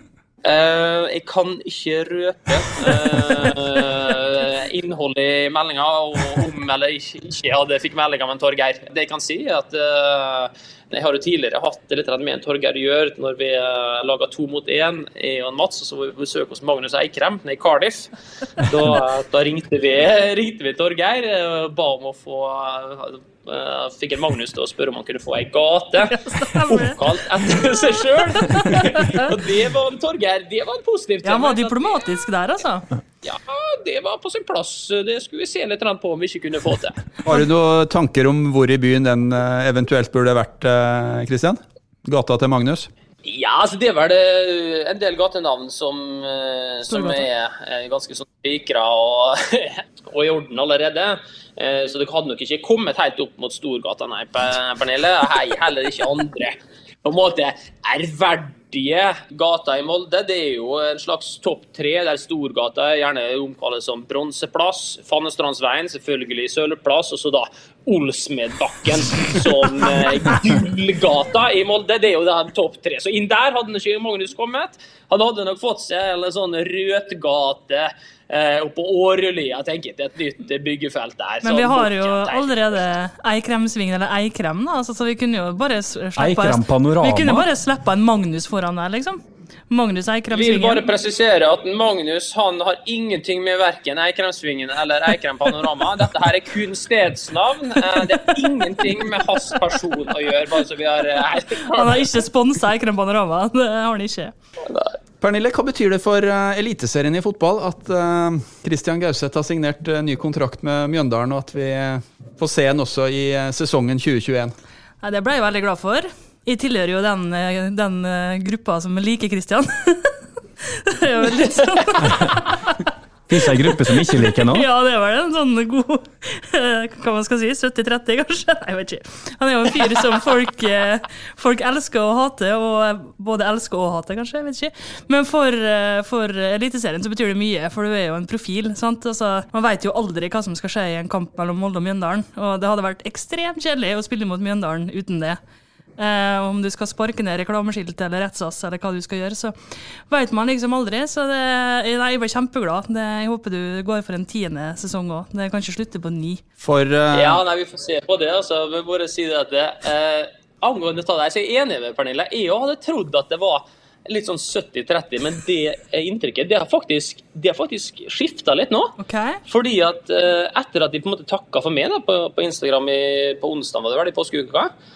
Uh, jeg kan ikke røpe uh, innholdet i meldinga, og om eller ikke, ikke hadde fikk meldinga av en Torgeir. Det jeg kan si, er at uh, jeg har jo tidligere hatt det litt med en Torgeir Gjør når vi uh, laga to mot én, i Mats, og så var vi på besøk hos Magnus Eikrem i Cardiff. Da, da ringte, vi, ringte vi Torgeir og ba om å få fikk en Magnus til å spørre om han kunne få ei gate oppkalt etter seg sjøl. og det var en Torgeir. Det var en positiv ting. Ja, han var diplomatisk der, altså. Ja, det var på sin plass. Det skulle vi se litt på om vi ikke kunne få til. Har du noen tanker om hvor i byen den eh, eventuelt burde vært, Kristian? Eh, Gata til Magnus? Ja, altså det er vel eh, en del gatenavn som, som er ganske sånn spikra og, og, i orden allerede. Så dere hadde nok ikke kommet helt opp mot Storgata, nei, Pernille. Hei, heller ikke andre på en måte ærverdige gata i Molde. Det er jo en slags topp tre, der Storgata gjerne omkalles som Bronseplass. Fannestrandsveien, selvfølgelig Sølvplass, og så da Olsmedbakken som eh, Gullgata i Molde. Det er jo den topp tre. Så inn der hadde ikke Magnus kommet. Han hadde nok fått seg en sånn Rødgate eh, oppå Årølia, tenker jeg, til et nytt byggefelt der. Men vi har jo allerede Eikremsvingen, eller Eikrem, da, altså, så vi kunne jo bare slippe, vi kunne bare slippe en Magnus foran der, liksom. Magnus Eikremsvingen. Vil bare presisere at Magnus han har ingenting med verken Eikremsvingen eller Eikrem Panorama. Dette her er kun stedsnavn. Eh, det har ingenting med hans person å gjøre. bare så vi har... Eh, han har ikke sponsa Eikrem Panorama. Det har han ikke. Pernille, hva betyr det for uh, Eliteserien i fotball at Christian Gauseth har signert ny kontrakt med Mjøndalen, og at vi får se ham også i sesongen 2021? Ja, det ble jeg veldig glad for. Jeg tilhører jo den, den gruppa som liker Christian. det er jo litt sånn Fins det ei gruppe som ikke liker noe? Ja, det var en sånn god Hva man skal si? 70-30, kanskje? Nei, jeg vet ikke. Han er jo en fyr som folk, eh, folk elsker å hate, og både elsker og hater, kanskje. jeg vet ikke. Men for, eh, for Eliteserien så betyr det mye, for du er jo en profil. sant? Altså, man veit jo aldri hva som skal skje i en kamp mellom Molde og Mjøndalen, og det hadde vært ekstremt kjedelig å spille mot Mjøndalen uten det. Eh, om du skal sparke ned reklameskilt eller rettsass eller hva du skal gjøre, så veit man liksom aldri. Så det, nei, jeg ble kjempeglad. Det, jeg håper du går for en tiende sesong òg. Det kan ikke slutte på ni. For uh... Ja, nei, vi får se på det. altså. Vi bare si det at det, eh, Angående det, så er jeg enig med Pernille. Jeg òg hadde trodd at det var litt sånn 70-30, men det inntrykket det har faktisk, det faktisk skifta litt nå. Okay. Fordi at uh, etter at de på en måte takka for meg da, på, på Instagram i, på onsdag, var det vel i påskeuka,